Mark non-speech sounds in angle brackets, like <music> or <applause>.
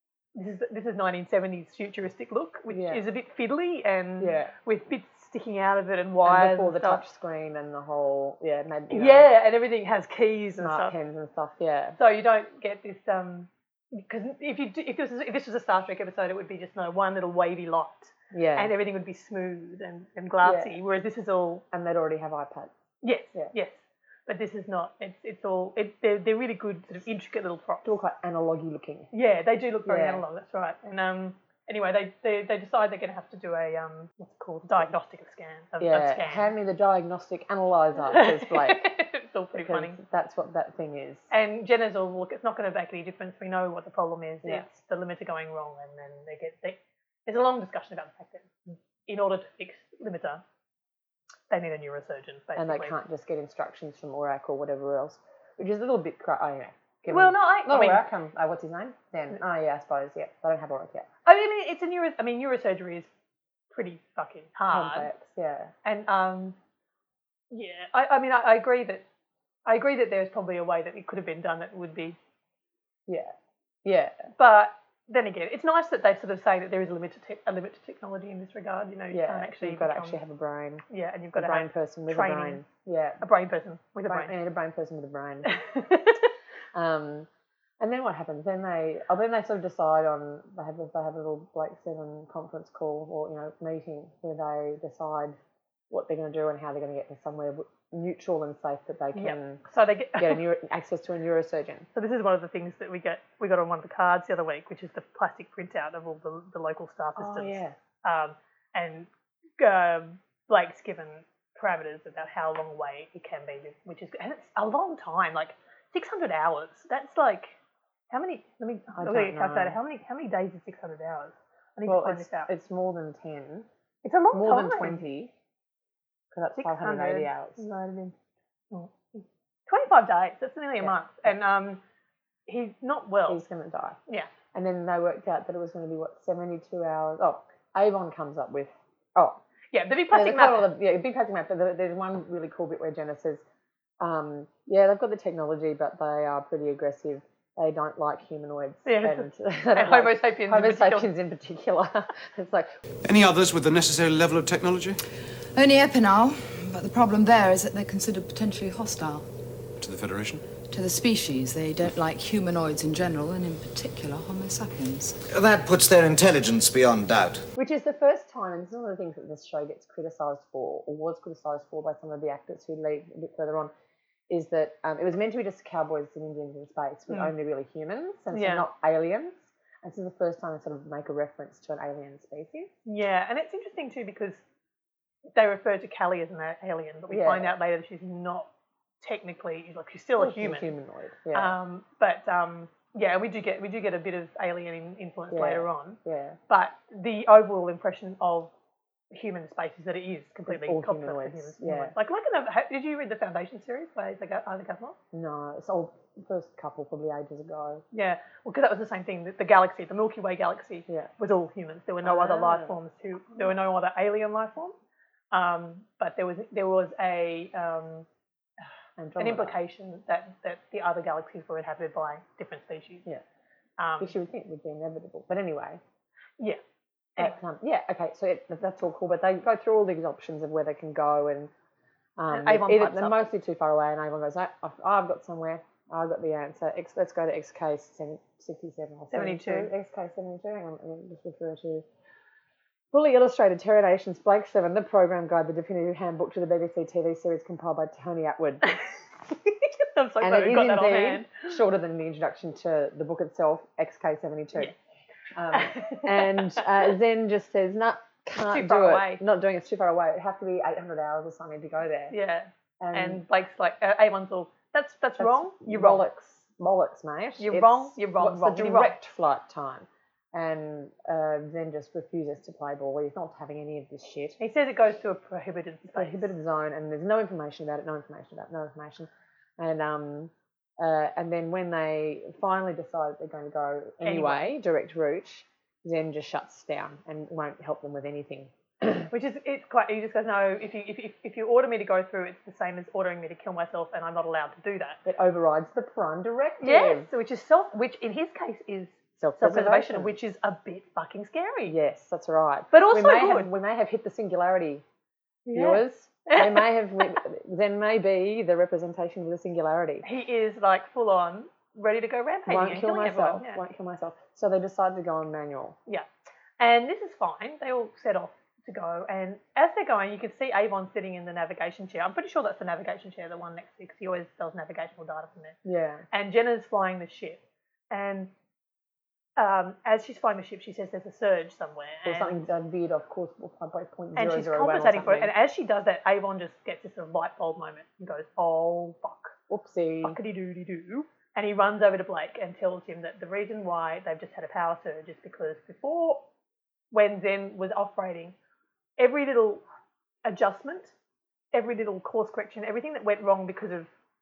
this is this is 1970s futuristic look, which Yeah. is a bit fiddly and Yeah. with bits sticking out of it and And wires before the and stuff. touch screen and the whole yeah, made, you know, yeah, and everything has keys and smart stuff. pens and stuff. Yeah, So you don't get this um because if you do, if this, was, if this was a Star Trek episode, it would be just no one little wavy light, Yeah. and everything would be smooth and, and glassy. Yeah. Whereas this is all and they'd already have iPads. yes, Yeah. yes, but this is not. It's it's all it, they're they're really good sort of intricate little props. They look like analogy looking. Yeah, they do look very Yeah. analog. That's right. And um, anyway, they, they they decide they're going to have to do a um, what's it called diagnostic scan. A, a Yeah. scan. Hand me the diagnostic analyzer, says Blake. <laughs> it's all pretty because funny. that's what that thing is. And Jenna's all look. It's not going to make any difference. We know what the problem is. Yeah. It's the limiter going wrong, and then they get they. There's a long discussion about the fact that in order to fix limiter, they need a neurosurgeon. Basically. and they can't just get instructions from Orac or whatever else, which is a little bit. Cr- oh, anyway. given- Well, no, I, Not I mean, Orac. Um, uh, what's his name? Dan. Oh, yeah, I suppose. Yeah, I don't have Orac yet. I mean, it's a neuro. I mean, neurosurgery is pretty fucking hard. Complex. Yeah. And um, yeah, I, I mean, I, I agree that I agree that there's probably a way that it could have been done that would be, Yeah. Yeah. but then again, it's nice that they sort of say that there is a limit to te- a limit to technology in this regard. You know, you Yeah. can't actually You've got to become- actually have a brain. yeah, and Um, you've A got to brain have person with training. a brain. Yeah. a brain person with a brain. I brain. need a brain person with a brain. <laughs> <laughs> Um, and then what happens? Then they, oh, then they sort of decide on they have they have a little Blake Seven conference call or you know meeting where they decide what they're going to do and how they're going to get to somewhere w- neutral and safe that they can Yep. So they get, get a neuro, <laughs> access to a neurosurgeon. <laughs> so this is one of the things that we get we got on one of the cards the other week, which is the plastic printout of all the, the local star Oh, systems. um, and um Blake's given parameters about how long away it can be, which is and it's a long time, like 600 hours. That's like how many? Let me I I'll get a don't calculator. know. How many? How many days is 600 hours? I need Well, to find it's, this out. It's, it's more than ten, a long more time. than twenty, because that's five hundred eighty hours. divided in- oh, 25 days. That's nearly a Yeah. month, and um, he's not well. He's going to die. yeah, And then they worked out that it was going to be what seventy two hours. Oh, Avon comes up with oh yeah. The big Yeah, they plastic call map. it all the- yeah, big plastic map. But there- there's one really cool bit where Jenna says, um, "Yeah, they've got the technology, but they are pretty aggressive. They don't like humanoids Yeah. and, <laughs> And Homo sapiens in Homo particular." sapiens in particular. <laughs> it's like Any others with the necessary level of technology? Only Epinal, but the problem there is that they're considered potentially hostile To the Federation? to the species. They don't like humanoids in general, and in particular Homo sapiens. That puts their intelligence beyond doubt. Which is the first time, and this is one of the things that this show gets criticised for, or was criticised for by some of the actors who leave a bit further on, is that um, it was meant to be just cowboys and Indians in space with only really humans, and Hmm. Yeah. so not aliens. And this is the first time they sort of make a reference to an alien species. Yeah, and it's interesting too because they refer to Callie as an a- alien, but we Yeah. find out later that she's not technically she's like she's still a human. Humanoid, yeah. Um, but um, yeah, we do get we do get a bit of alien in- influence Yeah. later on. yeah. But the overall impression of human space is that it is completely all competent humanoids, for humans. yeah. humanoids. Like like in the, ha- did you read the Foundation series by Isaac Isaac Asimov? No, it's all first couple probably ages ago. Yeah, well, because that was the same thing. that The galaxy, the Milky Way galaxy, Yeah. Ah. was all humans. There were no other life forms. Who there were no other alien life forms. Um, but there was there was a um, an Andromeda. implication that, that the other galaxies were inhabited by different species. Yeah. Um, Which you would think would be inevitable, but anyway. yeah. But, um, yeah, okay, so it, that's all cool. But they go through all the options of where they can go, and, um, And Avon either- pipes they're up. mostly too far away, and Avon goes, "I- I've, I've got somewhere. I've got the answer. X, let's go to XK 7- 67 or 72. 72. XK 72. Hang on, let me just refer to. Fully illustrated Terra Nations Blake 7, the program guide, the definitive handbook to the BBC TV series compiled by Tony Atwood. <laughs> I'm so and glad it we've is got that on hand. indeed shorter than the introduction to the book itself, XK72. Um, and uh, Zen just says, "No, can't too do far it. away." Not doing it. It's too far away. It'd have to be 800 hours or something to go there." Yeah. And, And Blake's like uh, Avon's all that's that's, that's wrong. You're wrong. bollocks, bollocks, mate. You're It's- wrong, you're wrong, What's wrong, the you're direct wrong." flight time? And uh, Zen just refuses to play ball. He's not having any of this shit. He says it goes to a prohibited space. prohibited zone, and there's no information about it, no information about it, no information. And um, uh, and then when they finally decide that they're going to go anyway, direct route, Zen just shuts down and won't help them with anything. Which is it's quite. He just goes, no. If you if, if, if you order me to go through, it's the same as ordering me to kill myself, and I'm not allowed to do that. It overrides the prime directive. Yes, which is self, which in his case is Self-preservation. self-preservation, which is a bit fucking scary. Yes, that's right. But also we may have good. we may have hit the singularity. Yeah. Viewers, <laughs> they may have we- Zen may be the representation of the singularity. He is like full on ready to go rampaging won't and kill killing myself. everyone. Yeah. Won't kill myself. So they decide to go on manual. Yeah. And this is fine. They all set off to go. And as they're going, you can see Avon sitting in the navigation chair. I'm pretty sure that's the navigation chair, the one next to because he always sells navigational data from there. Yeah. And Jenna's flying the ship. And um, as she's flying the ship, she says there's a surge somewhere. Or and, something's done veered off course by point and zero she's zero one or compensating for it. And something. as she does that, Avon just gets this sort of light bulb moment and goes, oh, fuck Oopsie. fuckity doody doo. And he runs over to Blake and tells him that the reason why they've just had a power surge is because before, when Zen was operating, every little adjustment, every little course correction, everything that went wrong because of